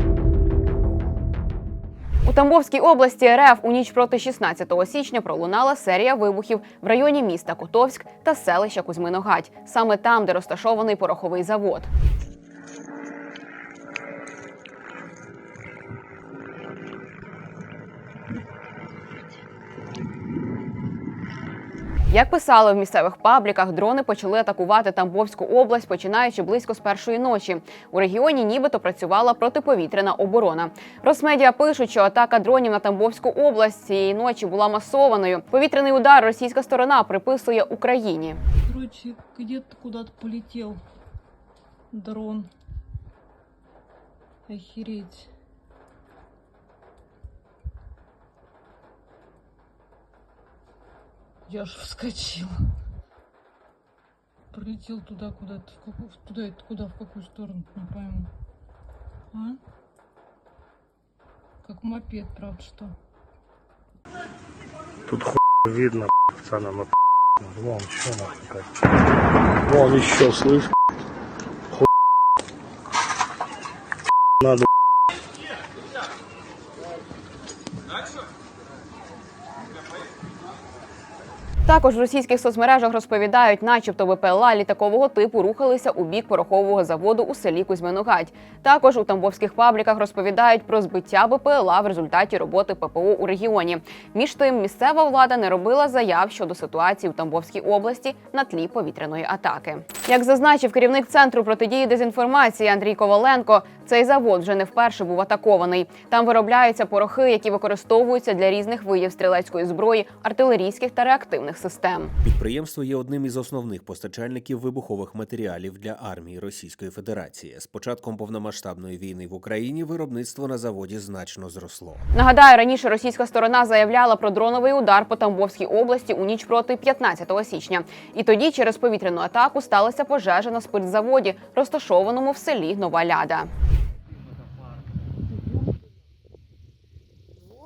У Тамбовській області РФ у ніч проти 16 січня пролунала серія вибухів в районі міста Котовськ та селища Кузьминогадь, саме там, де розташований пороховий завод. Як писали в місцевих пабліках, дрони почали атакувати Тамбовську область, починаючи близько з першої ночі. У регіоні нібито працювала протиповітряна оборона. Росмедіа пишуть, що атака дронів на Тамбовську область цієї ночі була масованою. Повітряний удар російська сторона приписує Україні. Короче, где-то куда-то дрон. Охереть. Я аж вскочила. Пролетел туда куда-то, в какую, туда куда, в какую сторону, не пойму. А? Как мопед, правда, что? Тут хуй видно, пацана, на Вон, еще нахуй как. Вон еще, слышь, хуй. Надо. Також в російських соцмережах розповідають, начебто БПЛА літакового типу рухалися у бік порохового заводу у селі Кузьминогадь. Також у тамбовських пабліках розповідають про збиття БПЛА в результаті роботи ППО у регіоні. Між тим, місцева влада не робила заяв щодо ситуації в Тамбовській області на тлі повітряної атаки. Як зазначив керівник центру протидії дезінформації Андрій Коваленко, цей завод вже не вперше був атакований. Там виробляються порохи, які використовуються для різних видів стрілецької зброї, артилерійських та реактивних систем. Підприємство є одним із основних постачальників вибухових матеріалів для армії Російської Федерації. З початком повномасштабної війни в Україні виробництво на заводі значно зросло. Нагадаю, раніше російська сторона заявляла про дроновий удар по Тамбовській області у ніч проти 15 січня. І тоді через повітряну атаку сталася пожежа на спиртзаводі, розташованому в селі Нова Ляда.